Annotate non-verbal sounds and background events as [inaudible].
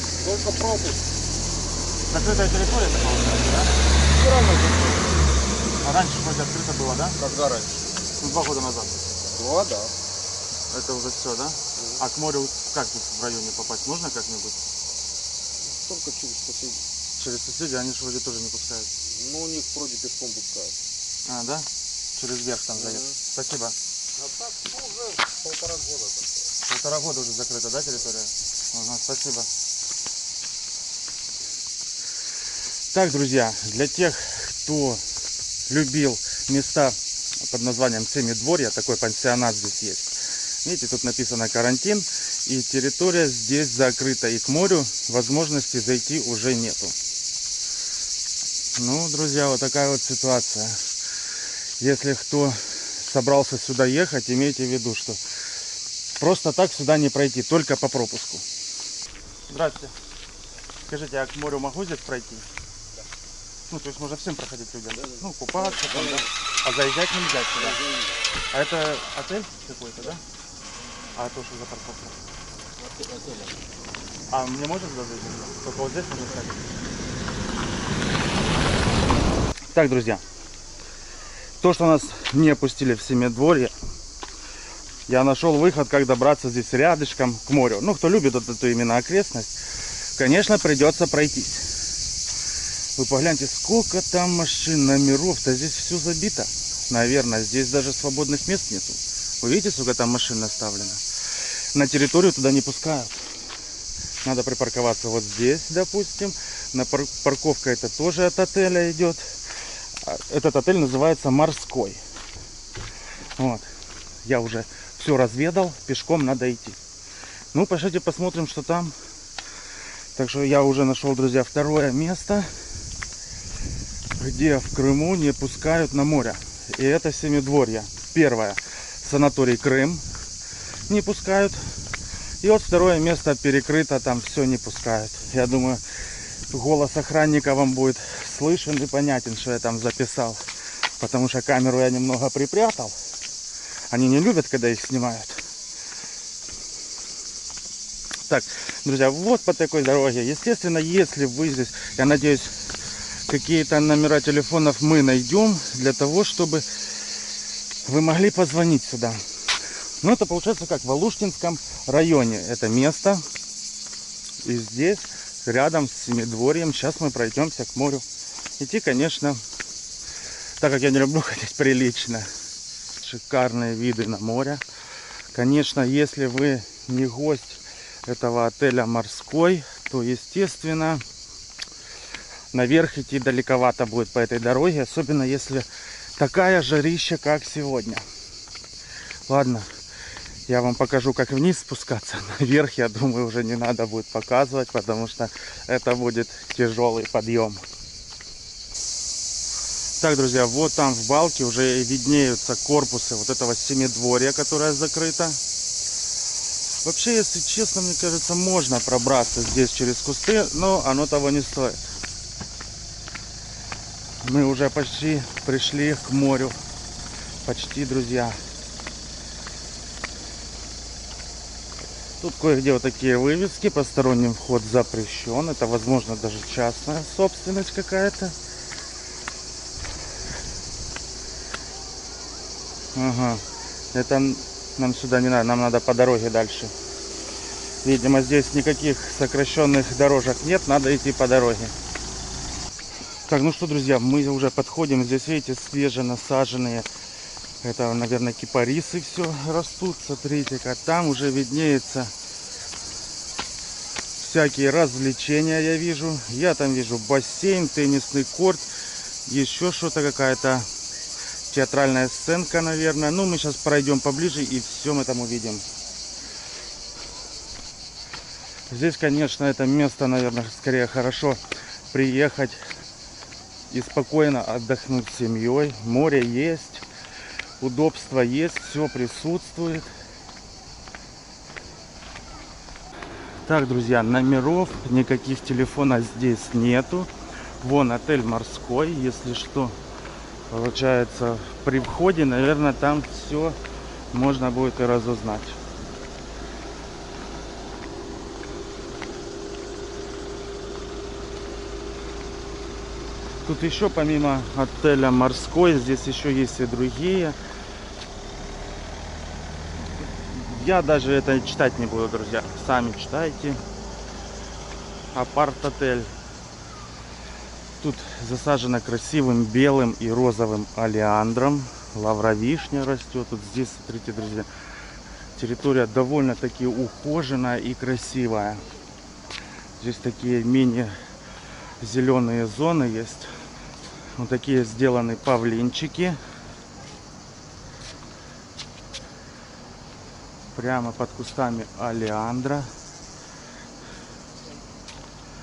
Только пропуск. Закрытая территория, это получается, да? Все равно А раньше вроде открыто было, да? Когда раньше? Ну, два года назад. Два, да. Это уже все, да? А к морю как тут в районе попасть? Можно как-нибудь? Только через соседей. Через соседей они же вроде тоже не пускают. Ну, у них вроде пешком пускают. А, да? Через верх там заехать. Мгм. Спасибо. А так, ну, уже полтора года. Полтора года уже закрыта, да, территория? Ага, спасибо. Так, друзья, для тех, кто любил места под названием Семидворье, такой пансионат здесь есть. Видите, тут написано карантин, и территория здесь закрыта, и к морю возможности зайти уже нету. Ну, друзья, вот такая вот ситуация. Если кто собрался сюда ехать, имейте в виду, что просто так сюда не пройти, только по пропуску. Здравствуйте. Скажите, а к морю могу здесь пройти? Ну, то есть можно всем проходить людям? Ну, купаться там, да? А заезжать нельзя сюда? А это отель какой-то, да? А то что за парковка? А мне можно сюда заезжать? Только вот здесь можно ставить? Так, друзья. То, что нас не опустили в Семидворье, я нашел выход, как добраться здесь рядышком к морю. Ну, кто любит эту именно окрестность, конечно, придется пройтись. Вы погляньте, сколько там машин, номеров-то здесь все забито. Наверное, здесь даже свободных мест нету. Вы видите, сколько там машин наставлено? На территорию туда не пускают. Надо припарковаться вот здесь, допустим. На пар- парковка это тоже от отеля идет. А Этот отель называется Морской. Вот. Я уже все разведал, пешком надо идти. Ну, пошлите посмотрим, что там. Так что я уже нашел, друзья, второе место, где в Крыму не пускают на море. И это Семидворье. Первое. Санаторий Крым не пускают. И вот второе место перекрыто, там все не пускают. Я думаю, голос охранника вам будет слышен и понятен, что я там записал. Потому что камеру я немного припрятал. Они не любят, когда их снимают. Так, друзья, вот по такой дороге. Естественно, если вы здесь, я надеюсь, какие-то номера телефонов мы найдем для того, чтобы вы могли позвонить сюда. Ну, это получается как в Алушкинском районе. Это место. И здесь, рядом с Семидворьем, сейчас мы пройдемся к морю. Идти, конечно, так как я не люблю ходить прилично. Шикарные виды на море. Конечно, если вы не гость этого отеля морской, то, естественно, наверх идти далековато будет по этой дороге, особенно если такая жарища, как сегодня. Ладно, я вам покажу, как вниз спускаться. [laughs] Наверх, я думаю, уже не надо будет показывать, потому что это будет тяжелый подъем. Так, друзья, вот там в балке уже виднеются корпусы вот этого семидворья, которое закрыто. Вообще, если честно, мне кажется, можно пробраться здесь через кусты, но оно того не стоит. Мы уже почти пришли к морю. Почти, друзья. Тут кое-где вот такие вывески. Посторонним вход запрещен. Это, возможно, даже частная собственность какая-то. Ага. Это нам сюда не надо. Нам надо по дороге дальше. Видимо, здесь никаких сокращенных дорожек нет. Надо идти по дороге. Так, ну что, друзья, мы уже подходим. Здесь, видите, свеженасаженные. Это, наверное, кипарисы все растут. Смотрите-ка, там уже виднеется всякие развлечения я вижу. Я там вижу бассейн, теннисный корт, еще что-то какая-то театральная сценка, наверное. Ну, мы сейчас пройдем поближе и все мы там увидим. Здесь, конечно, это место, наверное, скорее хорошо приехать и спокойно отдохнуть с семьей. Море есть, удобства есть, все присутствует. Так, друзья, номеров, никаких телефонов здесь нету. Вон отель морской, если что. Получается, при входе, наверное, там все можно будет и разузнать. Тут еще помимо отеля морской, здесь еще есть и другие. Я даже это читать не буду, друзья. Сами читайте. Апарт-отель. Тут засажено красивым белым и розовым олеандром. Лавровишня растет. Вот здесь, смотрите, друзья, территория довольно-таки ухоженная и красивая. Здесь такие мини зеленые зоны есть. Вот такие сделаны павлинчики. Прямо под кустами алиандра.